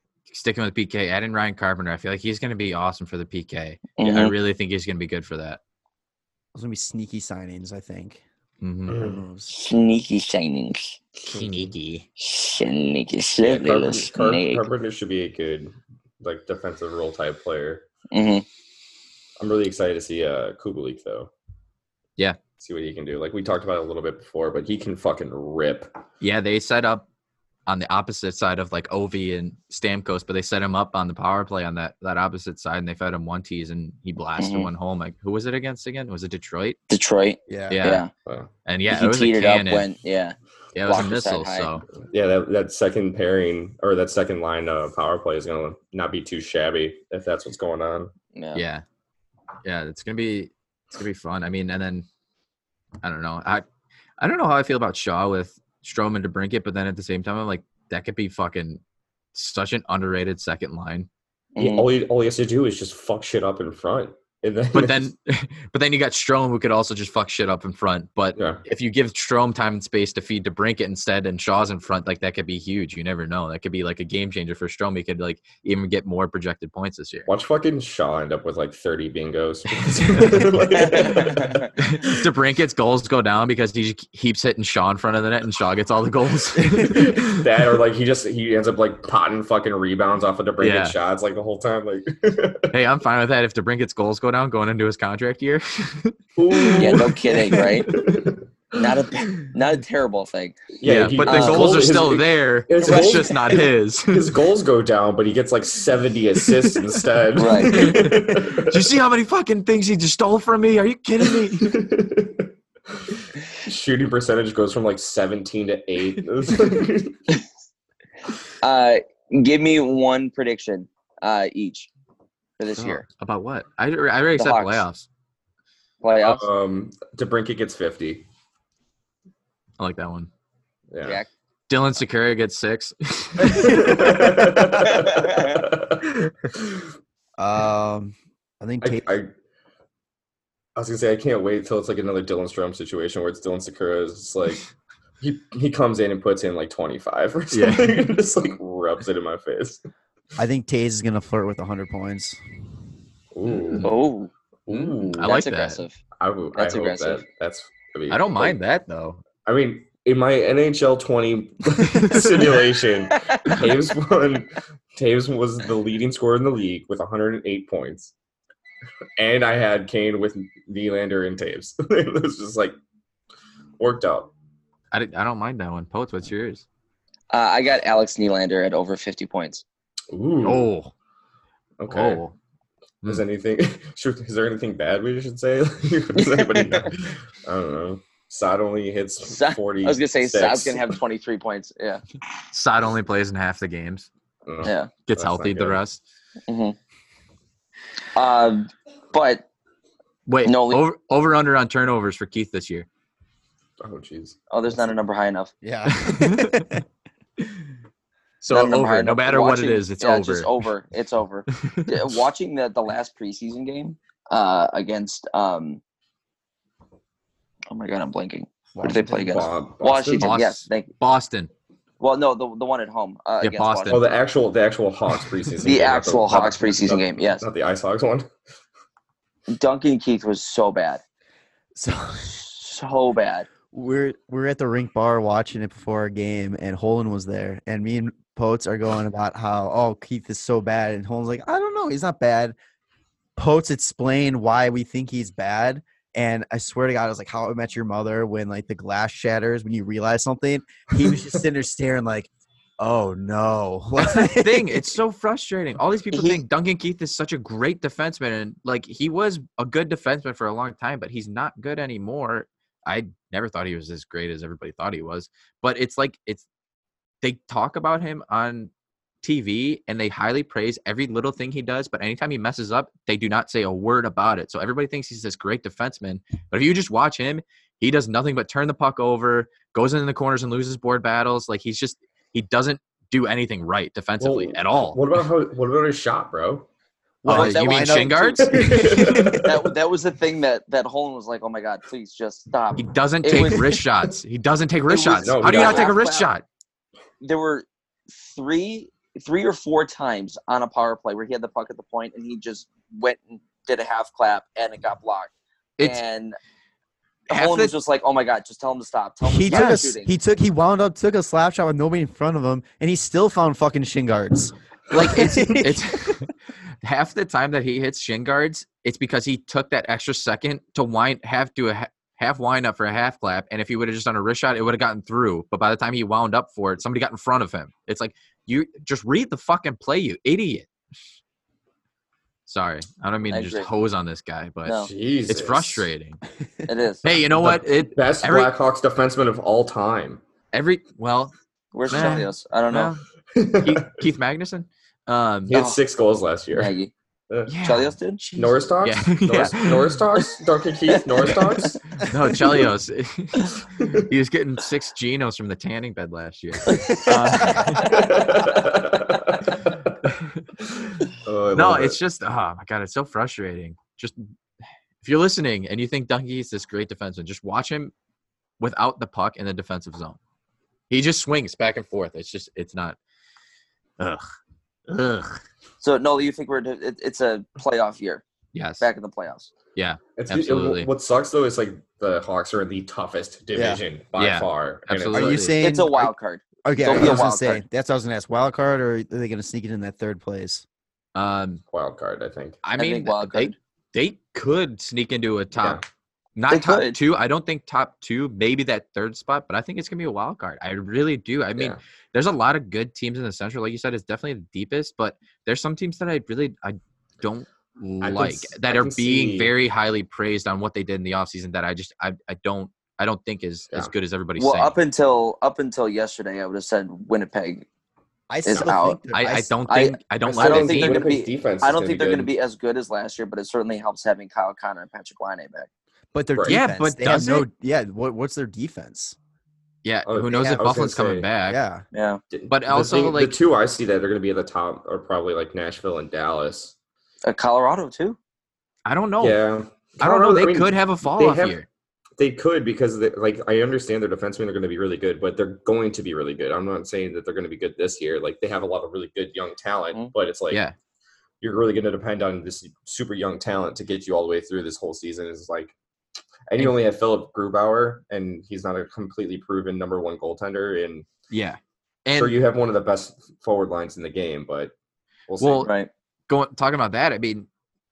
sticking with PK, adding Ryan Carpenter. I feel like he's gonna be awesome for the PK. I Mhm. really think he's gonna be good for that. Those going to be sneaky signings, I think. Mm-hmm. for Mm. moves. Sneaky signings. Sneaky, Yeah, sneaky little Carpenter, Car- snake. Carpenter should be a good like defensive role type player. Mhm. I'm really excited to see uh Kubelik though. Yeah. See what he can do. Like we talked about it a little bit before, but he can fucking rip. Yeah, they set up on the opposite side of like Ovi and Stamkos, but they set him up on the power play on that that opposite side, and they fed him one tease, and he blasted Mhm. one home. Like, who was it against again? Was it Detroit? Detroit. Yeah. Yeah, Yeah. Wow. and yeah, he it was teed a it up cannon. when yeah. yeah, it was a blocked the side missile. high. So Yeah, that, that second pairing or that second line uh, power play is gonna not be too shabby if that's what's going on. Yeah. yeah, yeah, it's gonna be it's gonna be fun. I mean, and then I don't know. I I don't know how I feel about Shaw with Stroman to Brinkett, but then at the same time, I'm like, that could be fucking such an underrated second line. Yeah, Mm. Mhm. all he all he has to do is just fuck shit up in front. And then But then, but then you got Strom who could also just fuck shit up in front. But yeah. if you give Strom time and space to feed to Brinkett instead, and Shaw's in front, like that could be huge. You never know. That could be like a game changer for Strom. He could like even get more projected points this year. Watch fucking Shaw end up with like 30 bingos. to Brinkett's goals go down because he just keeps hitting Shaw in front of the net, and Shaw gets all the goals. that or like he just he ends up like potting fucking rebounds off of the breaking Yeah. shots like the whole time. Like hey, I'm fine with that if DeBrinket's goals go down going into his contract year. Yeah, no kidding, right? Not a not a terrible thing. Yeah, he- but the his uh, goals are his- still there. his It's goals- just not his. His goals go down, but he gets like 70 assists instead. Right. Did you see how many fucking things he just stole from me? Are you kidding me? Shooting percentage goes from like 17 to 8. Uh give me one prediction uh each for this Oh, year. About what? I, alre- I already The said Hawks. playoffs. Playoffs. Uh, um, DeBrinket gets 50. I like that one. Yeah. Jack? Dylan Sakura gets six. I, Um, I think I, Tate, I was gonna say I can't wait till it's like another Dylan Strom situation where it's Dylan Sakura's it's like he he comes in and puts in like twenty five or Yeah. something and just like rubs it in my face. I think Taze is going to flirt with 100 points. Ooh, Oh, ooh, I I, that's like that. aggressive. would- I That's hope aggressive. that that's. I, mean, I don't like, mind that though. I mean, in my NHL twenty simulation, Taves won. Taves was the leading scorer in the league with 108 points, and I had Kane with Nylander and Taves. it was just like worked out. I, di- I don't mind that one. Poets, what's yours? Uh, I got Alex Nylander at over 50 points. Ooh. Oh, okay. oh. Is anything? Should, is there anything bad we should say? Does anybody know? I don't know. Sod only hits Sod- 40. I was gonna say Scott's gonna have 23 points. Yeah, Sod only plays in half the games. Oh, yeah. Gets That's not healthy the good. rest. Um, but Wait, No, we- over over under on turnovers for Keith this year. Oh jeez. oh, there's not a number high enough. Yeah. Not a so number high over, no enough. matter what it Watching- is, it's yeah, over. Just over. It's over. Yeah, Watching the the last preseason game uh, against um, oh my god, I'm blanking. What did they play against? Bob, Boston? Washington. Boston? Yes, thank. Boston. Well, no, the the one at home. Uh, Yeah, against Boston. Oh, the actual the actual Hawks preseason. The game, not actual not the- Hawks preseason not- game, yes. Not the Ice Hawks one. Duncan Keith was so bad, so so bad. we're we're at the rink bar watching it before our game, and Holland was there, and me and Potes are going about how oh Keith is so bad, and Holland's like I don't know, he's not bad. Potes explained why we think he's bad, and I swear to God, it was like how I met your mother when like the glass shatters when you realize something. He was just sitting there staring like. oh no. That's the thing. It's so frustrating. All these people He- think Duncan Keith is such a great defenseman, and like he was a good defenseman for a long time, but he's not good anymore. I never thought he was as great as everybody thought he was. But it's like it's they talk about him on TV and they highly praise every little thing he does, but anytime he messes up, they do not say a word about it. So everybody thinks he's this great defenseman. But if you just watch him, he does nothing but turn the puck over, goes in the corners and loses board battles. Like he's just he doesn't do anything right defensively Well, at all. What about how? What about his shot, bro? Uh, Well, that you was- I mean know- shin guards? that that was the thing that that Holland was like, "Oh my God, please just stop." He doesn't It take was- wrist shots. He doesn't take wrist was- shots. No, How he do you not doesn't. take a wrist Wow. shot? There were three three or four times on a power play where he had the puck at the point and he just went and did a half clap and it got blocked. It's and half Holland the- was just like, "Oh my God, just tell him to stop." Tell him He to took stop a s- shooting. he took he wound up took a slap shot with nobody in front of him, and he still found fucking shin guards. Like it's, it's half the time that he hits shin guards, it's because he took that extra second to wind have to a ha- half wind up for a half clap. And if he would have just done a wrist shot, it would have gotten through. But by the time he wound up for it, somebody got in front of him. It's like you just read the fucking play, you idiot. Sorry, I don't mean I to just agree. hose on this guy, but No. Jesus, it's frustrating. It is. Hey, you know The what? It Best Every- Blackhawks defenseman of all time. every well, Where's Nah. Chelios? I don't know. well, he Keith, Keith Magnuson. Um, had Oh. six goals last year. Maggie. Uh, yeah. Chelios did. Jesus. Norris Dogs? Yeah. Norris, yeah. Norris Dogs? Duncan Keith, Norris Dogs? No, Chelios. he was getting six genos from the tanning bed last year. Um, Oh, I no, love it's it. just oh my god, it's so frustrating. Just if you're listening and you think Dunkey is this great defenseman, just watch him without the puck in the defensive zone. He just swings back and forth. It's just it's not. Ugh. Ugh. So no, you think we're it, it's a playoff year Yes. back in the playoffs? It's- absolutely. what sucks though is like the Hawks are in the toughest division by Yeah, far. and it's are you absolutely. saying It's a wild card. Okay, Don't I be a was gonna wild say card. that's what I was gonna ask. Wild card, or are they gonna sneak it in that third place? Um, like wild card, I think. I I mean, think wild they card. they could sneak into a top, not They top could. two. I don't think top two, maybe that third spot, but I think it's gonna be a wild card. I really do. I mean, Yeah. there's a lot of good teams in the Central. Like you said, it's definitely the deepest, but there's some teams that I really I don't can like s- that I are can being see- very highly praised on what they did in the offseason that I just I, I don't I don't think is as Yeah. good as everybody's Well, saying. up until up until yesterday, I would have said Winnipeg. I still think out. I, I don't I- think I, don't still like don't that think team. they're gonna Winnipeg's be- defense I is don't think they're going to good. be as good as last year, but it certainly helps having Kyle Connor and Patrick Line back. But their Right. defense, Yeah, but they have does no, it- yeah. What, what's their defense? Yeah, Oh, who knows yeah, if I was gonna Bufflin's coming say, back? Yeah, Yeah, But The also, thing- like- the two I see that are going to be at the top are probably like Nashville and Dallas. uh, Colorado too. I don't know. Yeah, I don't know. They I mean, could have a fall off have- here. They could because they, like I understand their defensemen are going to be really good, but they're going to be really good. I'm not saying that they're going to be good this year. Like they have a lot of really good young talent, Mhm. but it's like Mm-hmm. yeah. you're really going to depend on this super young talent to get you all the way through this whole season. Is like, and you only have Philip Grubauer, and he's not a completely proven number one goaltender. And, Yeah. And sure, you have one of the best forward lines in the game, but we'll, Well, see. Right. going talking about that, I mean,